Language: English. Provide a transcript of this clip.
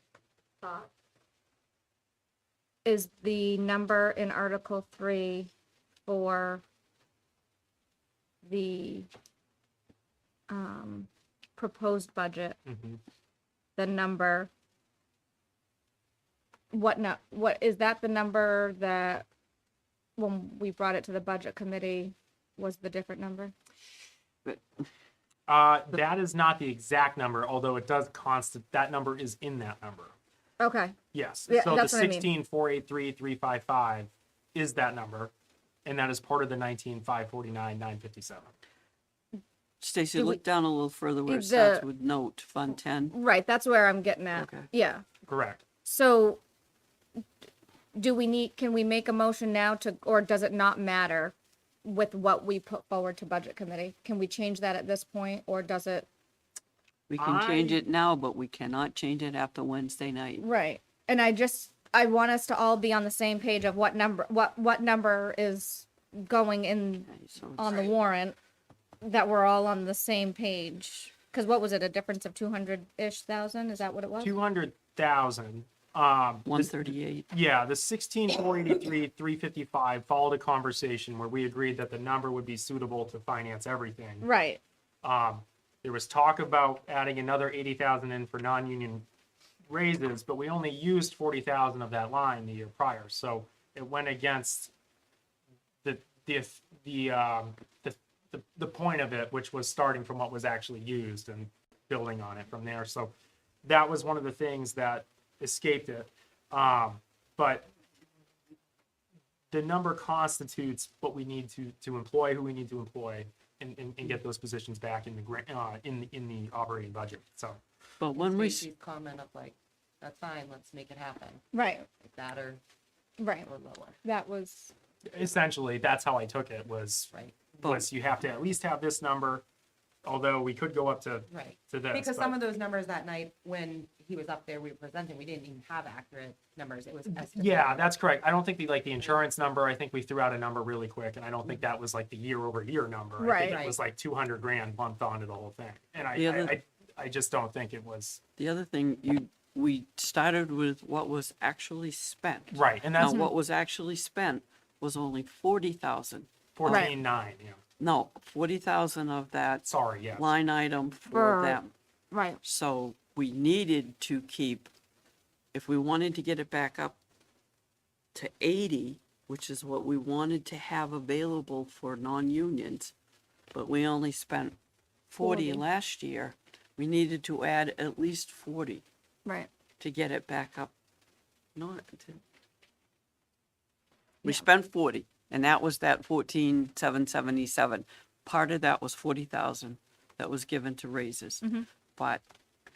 thought is the number in Article Three for the um, proposed budget, Mm-hmm. the number. What no, what, is that the number that when we brought it to the budget committee was the different number? Uh, that is not the exact number, although it does constant, that number is in that number. Okay, Yes, Yeah, so the that's what I mean. sixteen, four, eight, three, three, five, five is that number. And that is part of the nineteen, five, forty-nine, nine, fifty-seven. Stacy, Do we- look down a little further where it Is starts the- with note, Fund 10. right, that's where I'm getting at. Okay. Yeah. Correct. So do we need, can we make a motion now to, or does it not matter with what we put forward to budget committee? Can we change that at this point or does it? We can change I- it now, but we cannot change it after Wednesday night. Right. And I just, I want us to all be on the same page of what number, what, what number is going in Okay, So it's- on the warrant, that we're all on the same page. Cause what was it, a difference of two hundred-ish thousand? Is that what it was? Two hundred thousand, um, this- 138. Yeah, the sixteen four eighty-three, three fifty-five followed a conversation where we agreed that the number would be suitable to finance everything. Right, Um, there was talk about adding another eighty thousand in for non-union raises, but we only used forty thousand of that line the year prior, so it went against the, the, the, um, the, the, the point of it, which was starting from what was actually used and building on it from there, so that was one of the things that escaped it. Um, but the number constitutes what we need to, to employ, who we need to employ, and, and, and get those positions back in the grant, uh, in, the- in the operating budget, so. But when we, s- Stacy's comment of like, that's fine, let's make it happen, right, like that or, right. or lower, That was, Essentially, that's how I took it, was, right, was you have to at least have this number, although we could go up to, right. to this. Because but- some of those numbers that night, when he was up there, we were presenting, we didn't even have accurate numbers, it was estimated. Mm-hmm. Yeah, that's correct. I don't think the, like, the insurance number, I think we threw out a number really quick, and I don't think that was like the year over year number. I think Right. It was like two hundred grand lumped onto the whole thing, and I, The other- I, I I just don't think it was, the other thing, you, we started with what was actually spent. right, and Now, that's what was actually spent was only 40,000. fourteen nine, yeah, No, 40,000 of that sorry, yeah. line item For- for them. right, So we needed to keep, if we wanted to get it back up to eighty, which is what we wanted to have available for non-unions, but we only spent forty Forty. last year, we needed to add at least forty right. to get it back up. Not to. We spent forty, and that was that fourteen, seven seventy-seven. Part of that was forty thousand that was given to raises. But